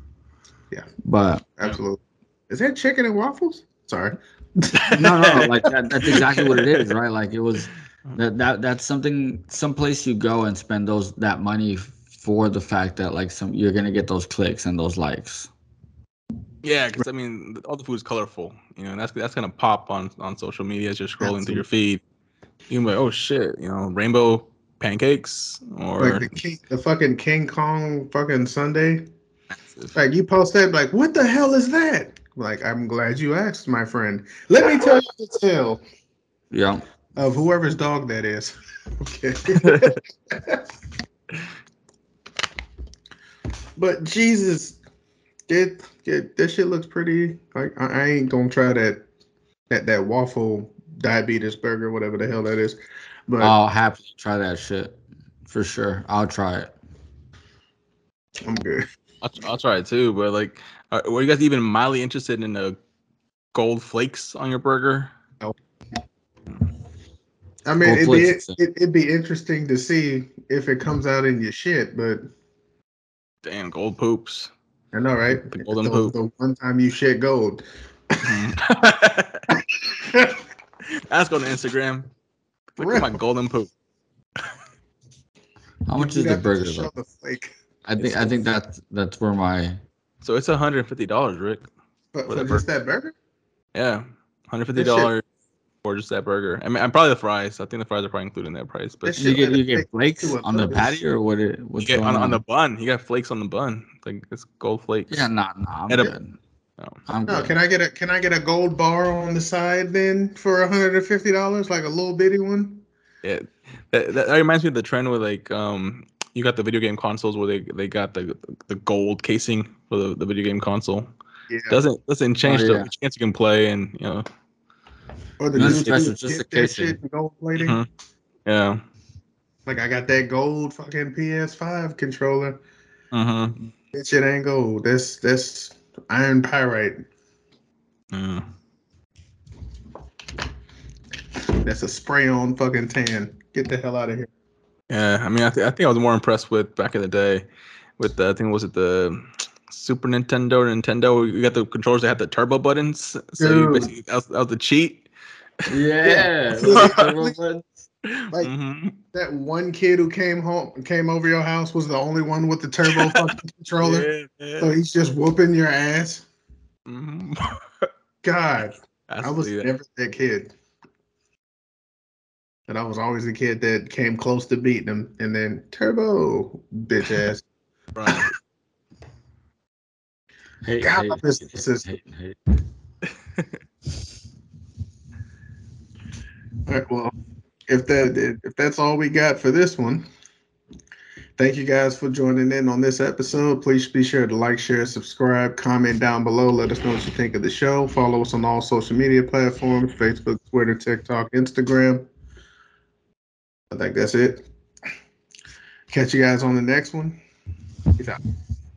Yeah. But Absolutely. Is that chicken and waffles? Sorry. no, no, like that, that's exactly what it is, right? Like it was that that that's something someplace you go and spend those that money for the fact that like some you're gonna get those clicks and those likes. Yeah, because I mean, all the food's colorful, you know, and that's that's gonna pop on on social media as you're scrolling through your feed. You can be like, oh shit, you know, rainbow pancakes or Like the king, the fucking King Kong fucking Sunday. Like you post that, like what the hell is that? Like I'm glad you asked, my friend. Let me tell you the tale Yeah. of whoever's dog that is. Okay. but Jesus, get get that shit looks pretty. Like I, I ain't gonna try that that that waffle diabetes burger, whatever the hell that is. But I'll happily try that shit. For sure. I'll try it. I'm good. I'll, I'll try it too. But like, are, were you guys even mildly interested in the gold flakes on your burger? I mean, it'd Hopefully be, it, it's- it'd be interesting to see if it comes out in your shit, but Damn, gold poops. I know, right? The golden the, poop. the one time you shit gold. Mm. That's going to Instagram. Look at my Real. golden poop. How much You'd is the have to burger show though? the flake. I think I think that's that's where my So it's hundred and fifty dollars, Rick. But For for the just that burger? Yeah, hundred fifty dollars for just that burger. I mean, I'm probably the fries. I think the fries are probably included in that price. But This shit you get you had get a- flakes to a on the burger. patty or what it you what's get going on, on the bun. You got flakes on the bun. Like it's gold flakes. Yeah, no, no, I'm At a- good. No. I'm No, good. can I get a can I get a gold bar on the side then for hundred and fifty dollars, like a little bitty one? Yeah, that, that, that reminds me of the trend where like um you got the video game consoles where they they got the the gold casing for the, the video game console. Yeah. Doesn't doesn't change Oh, the yeah. which games you can play and you know or the Nothing dudes special, who just get a their casing. Uh-huh. shit in gold plating. Mhm. yeah. Like I got that gold fucking PS5 controller. Mm-hmm. That shit ain't gold. That's that's iron pyrite. Yeah. That's a spray on fucking tan. Get the hell out of here. Yeah, I mean, I, th- I think I was more impressed with back in the day, with the I think was it the Super Nintendo, or Nintendo. You got the controllers that had the turbo buttons, so you Dude. basically that was, that was the cheat. Yeah. Like- Mhm. That one kid who came home came over your house was the only one with the turbo fucking controller. Yeah, yeah. So he's just whooping your ass. Mhm. God. I I was see that. never that kid. And I was always the kid that came close to beating him and then turbo bitch ass. Right. Hate, God, hate, my business is- hate, hate. all right, well, if that if that's all we got for this one, thank you guys for joining in on this episode. Please be sure to like, share, subscribe, comment down below. Let us know what you think of the show. Follow us on all social media platforms: Facebook, Twitter, TikTok, Instagram. I think that's it. Catch you guys on the next one. Peace out.